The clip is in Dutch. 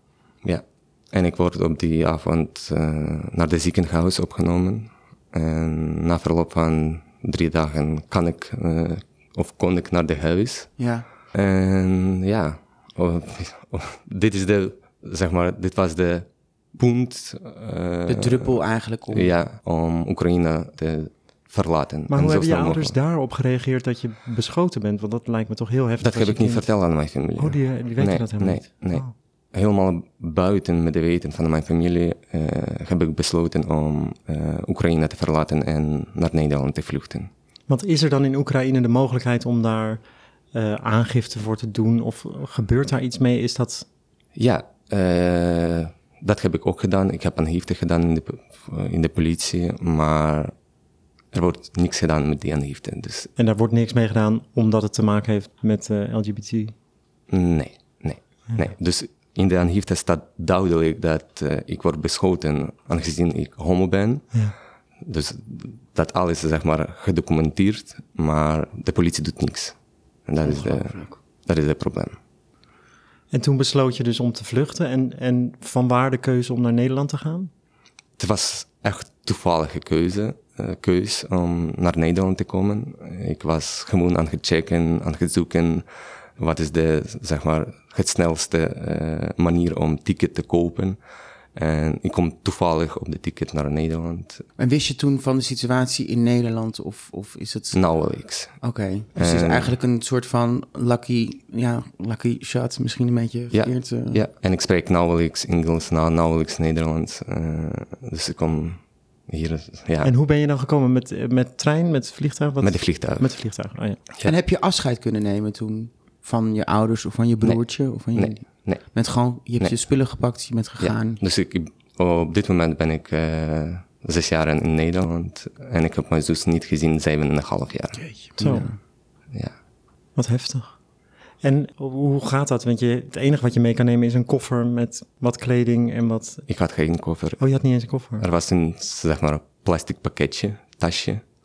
ja. En ik word op die avond eh, naar de ziekenhuis opgenomen. En na verloop van drie dagen kan ik, eh, of kon ik naar de huis. Ja. En ja, oh, oh, dit is de, zeg maar, dit was de punt. eh, De druppel eigenlijk om. ja, om Oekraïne te verlaten. Maar en hoe zo hebben je snel ouders mogelijk. daarop gereageerd dat je beschoten bent? Want dat lijkt me toch heel heftig. Dat als heb ik je niet kind- verteld aan mijn familie. Oh, die, die weten Nee, dat helemaal nee, niet. nee. Oh. Helemaal buiten met de weten van mijn familie eh, heb ik besloten om eh, Oekraïne te verlaten en naar Nederland te vluchten. Want is er dan in Oekraïne de mogelijkheid om daar eh, aangifte voor te doen? Of gebeurt daar iets mee? Is dat... Ja, eh, dat heb ik ook gedaan. Ik heb aangifte gedaan in de, po- in de politie, maar er wordt niks gedaan met die aangifte. Dus En daar wordt niks mee gedaan omdat het te maken heeft met eh, LGBT? nee, nee, nee. Dus in de aangifte staat duidelijk dat eh, ik word beschoten aangezien ik homo ben. Dus dat alles is zeg maar gedocumenteerd, maar de politie doet niks. En dat is, de, dat is het probleem. En toen besloot je dus om te vluchten. En, en vanwaar de keuze om naar Nederland te gaan? Het was echt toevallige keuze, eh, keus om naar Nederland te komen. Ik was gewoon aan het checken, aan het zoeken. Wat is de, zeg maar, het snelste eh, manier om ticket te kopen? En ik kom toevallig op de ticket naar Nederland. En wist je toen van de situatie in Nederland of, of is het... Nauwelijks. Oké, dus Eh. het is eigenlijk een soort van lucky, ja, lucky shot, misschien een beetje Ja, verkeerd. Hmm. eh. ja, en ik spreek nauwelijks Engels, nou, nauwelijks Nederlands. eh, dus ik kom hier ja, En hoe ben je dan gekomen? Met, eh, met trein, met vliegtuig? Wat- met de vliegtuig. Met vliegtuig, oh ja. En heb je afscheid kunnen nemen toen van je ouders of van je broertje? Of van je... Nee, nee. Met gewoon, je hebt Nee. je spullen gepakt, je bent gegaan. Dus ik, op dit moment ben ik eh, zes jaar in Nederland en ik heb mijn zus niet gezien, zeven en een half jaar. Zo, Ja. wat heftig. En hoe gaat dat? Want je, het enige wat je mee kan nemen is een koffer met wat kleding en wat... Ik had geen koffer. Oh, je had niet eens een koffer. Er was een, zeg maar, plastic pakketje, tasje.